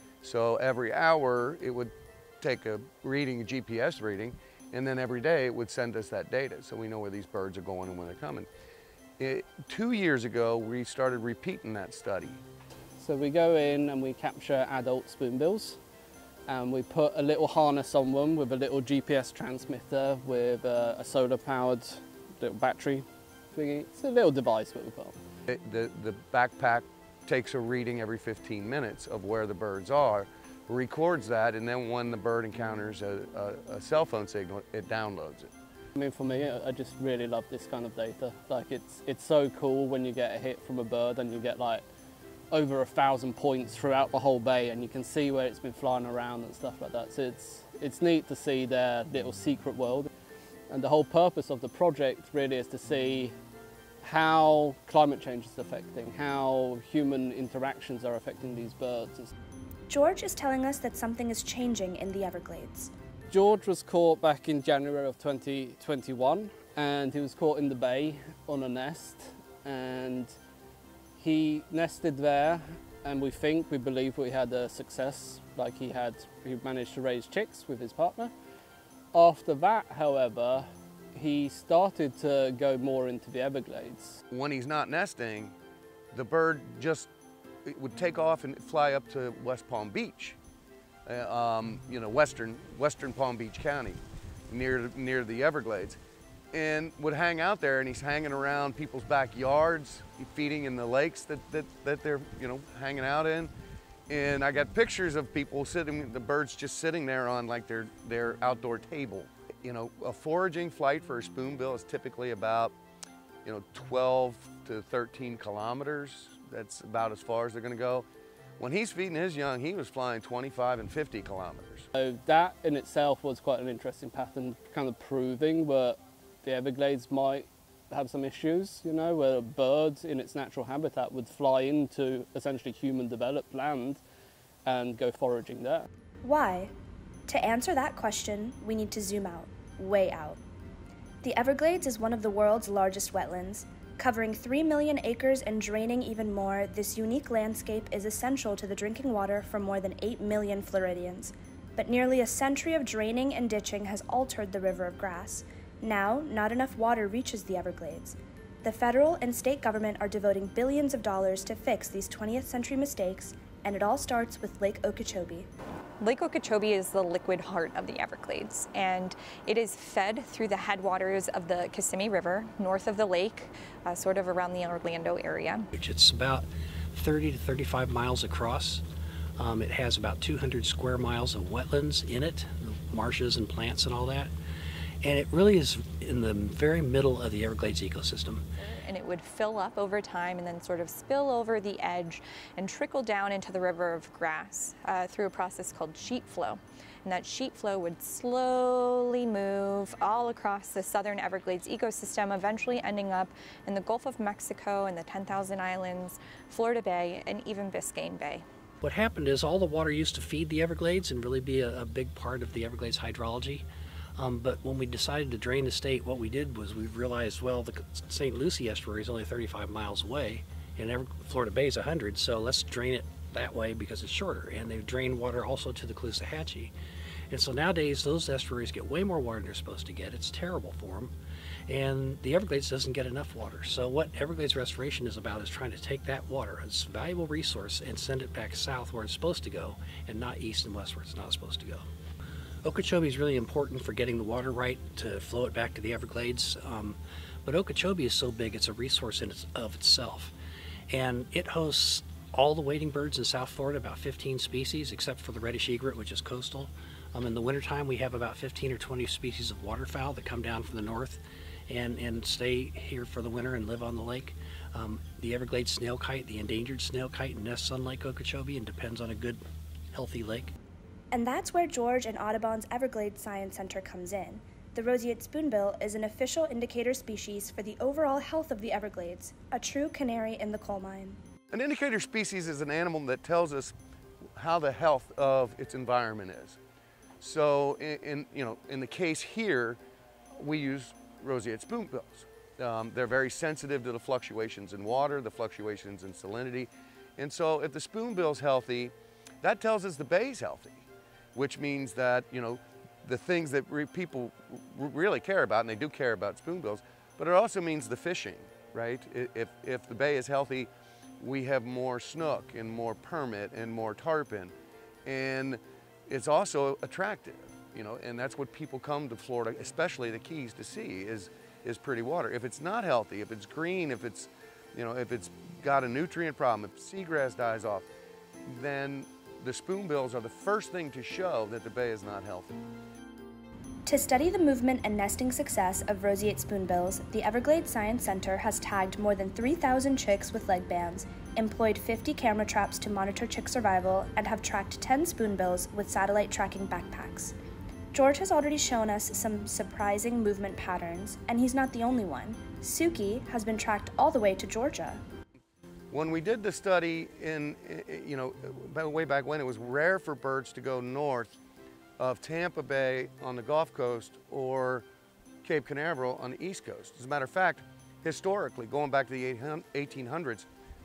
So every hour it would take a reading, a GPS reading, and then every day it would send us that data so we know where these birds are going and when they're coming. It, two years ago, we started repeating that study. So we go in and we capture adult spoonbills and we put a little harness on them with a little GPS transmitter with a, a solar powered little battery thingy. It's a little device that we put on. It, the, the backpack takes a reading every 15 minutes of where the birds are, records that, and then when the bird encounters a, a, a cell phone signal, it downloads it. I mean, for me, I just really love this kind of data. Like, it's it's so cool when you get a hit from a bird and you get like over a thousand points throughout the whole bay, and you can see where it's been flying around and stuff like that. So it's it's neat to see their little secret world. And the whole purpose of the project really is to see how climate change is affecting, how human interactions are affecting these birds. George is telling us that something is changing in the Everglades. George was caught back in January of 2021 and he was caught in the bay on a nest and he nested there and we think, we believe we had a success, like he had, he managed to raise chicks with his partner. After that, however, he started to go more into the Everglades. When he's not nesting, the bird just would take off and fly up to West Palm Beach uh, um, you know, western, western Palm Beach County, near, near the Everglades, and would hang out there and he's hanging around people's backyards, feeding in the lakes that, that, that they're, you know, hanging out in. And I got pictures of people sitting, with the birds just sitting there on like their, their outdoor table. You know, a foraging flight for a spoonbill is typically about, you know, 12 to 13 kilometers. That's about as far as they're gonna go. When he's feeding his young, he was flying 25 and 50 kilometers. So that in itself was quite an interesting pattern, kind of proving that the Everglades might have some issues, you know, where a bird in its natural habitat would fly into essentially human developed land and go foraging there. Why? To answer that question, we need to zoom out, way out. The Everglades is one of the world's largest wetlands, Covering 3 million acres and draining even more, this unique landscape is essential to the drinking water for more than 8 million Floridians. But nearly a century of draining and ditching has altered the River of Grass. Now, not enough water reaches the Everglades. The federal and state government are devoting billions of dollars to fix these 20th century mistakes, and it all starts with Lake Okeechobee. Lake Okeechobee is the liquid heart of the Everglades, and it is fed through the headwaters of the Kissimmee River, north of the lake, uh, sort of around the Orlando area. It's about 30 to 35 miles across. Um, it has about 200 square miles of wetlands in it, marshes and plants and all that. And it really is in the very middle of the Everglades ecosystem and it would fill up over time and then sort of spill over the edge and trickle down into the river of grass uh, through a process called sheet flow. And that sheet flow would slowly move all across the southern Everglades ecosystem, eventually ending up in the Gulf of Mexico and the 10,000 Islands, Florida Bay, and even Biscayne Bay. What happened is all the water used to feed the Everglades and really be a, a big part of the Everglades hydrology. Um, but when we decided to drain the state, what we did was we realized, well, the St. Lucie estuary is only 35 miles away, and Florida Bay is 100, so let's drain it that way because it's shorter. And they've drained water also to the Caloosahatchee. And so nowadays, those estuaries get way more water than they're supposed to get. It's terrible for them. And the Everglades doesn't get enough water. So what Everglades restoration is about is trying to take that water, it's a valuable resource, and send it back south where it's supposed to go, and not east and west where it's not supposed to go. Okeechobee is really important for getting the water right to flow it back to the Everglades. Um, but Okeechobee is so big, it's a resource in its, of itself. And it hosts all the wading birds in South Florida, about 15 species, except for the reddish egret, which is coastal. Um, in the wintertime, we have about 15 or 20 species of waterfowl that come down from the north and, and stay here for the winter and live on the lake. Um, the Everglades snail kite, the endangered snail kite, nests on Lake Okeechobee and depends on a good, healthy lake. And that's where George and Audubon's Everglades Science Center comes in. The roseate spoonbill is an official indicator species for the overall health of the Everglades, a true canary in the coal mine. An indicator species is an animal that tells us how the health of its environment is. So in, in, you know, in the case here, we use roseate spoonbills. Um, they're very sensitive to the fluctuations in water, the fluctuations in salinity. And so if the spoonbill's healthy, that tells us the bay's healthy, which means that, you know, the things that people really care about, and they do care about spoonbills, but it also means the fishing, right? If, if the bay is healthy, we have more snook and more permit and more tarpon. And it's also attractive, you know, and that's what people come to Florida, especially the Keys, to see is, is pretty water. If it's not healthy, if it's green, if it's, you know, if it's got a nutrient problem, if seagrass dies off, then the spoonbills are the first thing to show that the bay is not healthy. To study the movement and nesting success of roseate spoonbills, the Everglades Science Center has tagged more than 3,000 chicks with leg bands, employed 50 camera traps to monitor chick survival, and have tracked 10 spoonbills with satellite tracking backpacks. George has already shown us some surprising movement patterns, and he's not the only one. Suki has been tracked all the way to Georgia. When we did the study in, you know, way back when, it was rare for birds to go north of Tampa Bay on the Gulf Coast or Cape Canaveral on the East Coast. As a matter of fact, historically, going back to the 1800s,